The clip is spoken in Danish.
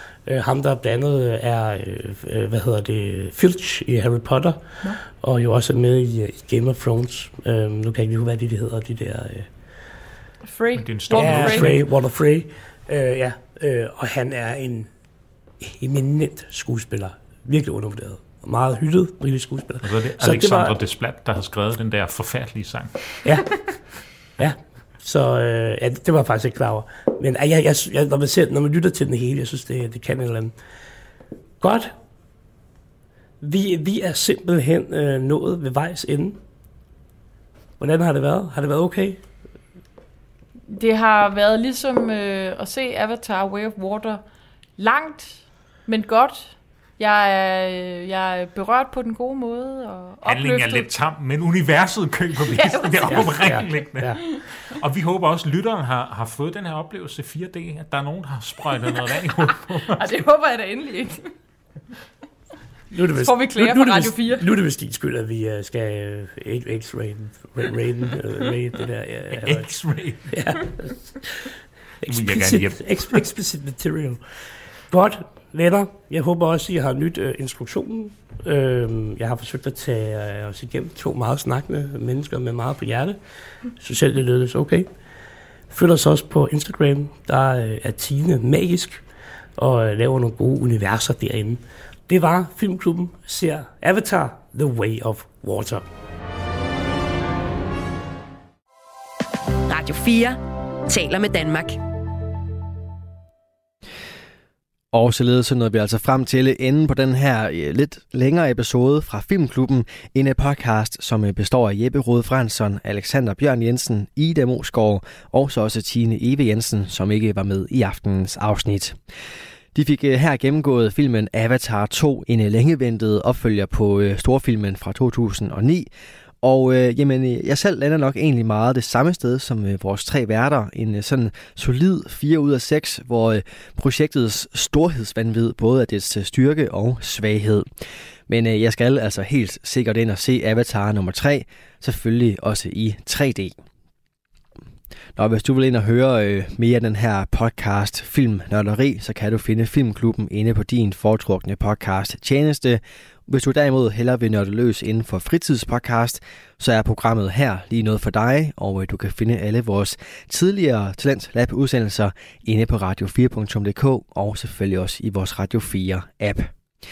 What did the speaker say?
Øh, ham, der blandt andet er, øh, øh, hvad hedder det, Filch i Harry Potter. Nå. Og jo også med i, øh, i Game of Thrones. Øh, nu kan jeg ikke lige huske, hvad de, de hedder, de der... Øh, Frey. Det er en stor ja, Frey. Frey, Walter Frey. Øh, ja, øh, og han er en eminent skuespiller. Virkelig undervurderet. Meget hyldet britisk skuespiller. Og så er det Så det Alexandre var- Desplat, der har skrevet den der forfærdelige sang. Ja, ja. Så øh, ja, det var jeg faktisk ikke klar over. Men øh, jeg, jeg, jeg, når, man ser, når man lytter til den hele, jeg synes, det, det kan en eller anden. Godt. Vi, vi er simpelthen øh, nået ved vejs ende. Hvordan har det været? Har det været okay? Det har været ligesom øh, at se Avatar Way of Water langt, men godt. Jeg er, øh, jeg er berørt på den gode måde og Handlingen er lidt tam, men universet køber vist. det er oprindeligt. Ja. Og vi håber også, at lytteren har, har fået den her oplevelse 4D, at der er nogen, der har sprøjtet noget vand i hovedet på Og det håber jeg da endelig ikke. Nu er det vist, Får vi nu, nu, er det Radio vist- 4? Nu er det vist din skyld, at vi uh, skal uh, X-ray, rain, uh, rain, det der. Ja, ja, X-ray. Ja. Explicit, ex, explicit material. Godt, venner. Jeg håber også, I har nyt øh, instruktionen. Øh, jeg har forsøgt at tage øh, os igennem to meget snakkende mennesker med meget på hjerte. Socialt det lykkedes okay. Følg os også på Instagram. Der øh, er Tine magisk og øh, laver nogle gode universer derinde. Det var Filmklubben ser Avatar The Way of Water. Radio 4 taler med Danmark. Og således så nåede vi altså frem til enden på den her øh, lidt længere episode fra Filmklubben. En øh, podcast, som øh, består af Jeppe Rode Fransson, Alexander Bjørn Jensen, Ida Mosgaard og så også Tine Eve Jensen, som ikke var med i aftenens afsnit. De fik her gennemgået filmen Avatar 2, en længeventet opfølger på storfilmen fra 2009, og øh, jamen, øh, jeg selv lander nok egentlig meget det samme sted som øh, vores tre værter. En øh, sådan solid 4 ud af 6, hvor øh, projektets storhedsvandvid både er dets øh, styrke og svaghed. Men øh, jeg skal altså helt sikkert ind og se Avatar nummer 3, selvfølgelig også i 3D. Nå, hvis du vil ind og høre øh, mere af den her podcast Film Nørderi, så kan du finde Filmklubben inde på din foretrukne podcast tjeneste. Hvis du derimod hellere vil nørde løs inden for fritidspodcast, så er programmet her lige noget for dig, og øh, du kan finde alle vores tidligere Talent Lab udsendelser inde på radio4.dk og selvfølgelig også i vores Radio 4 app.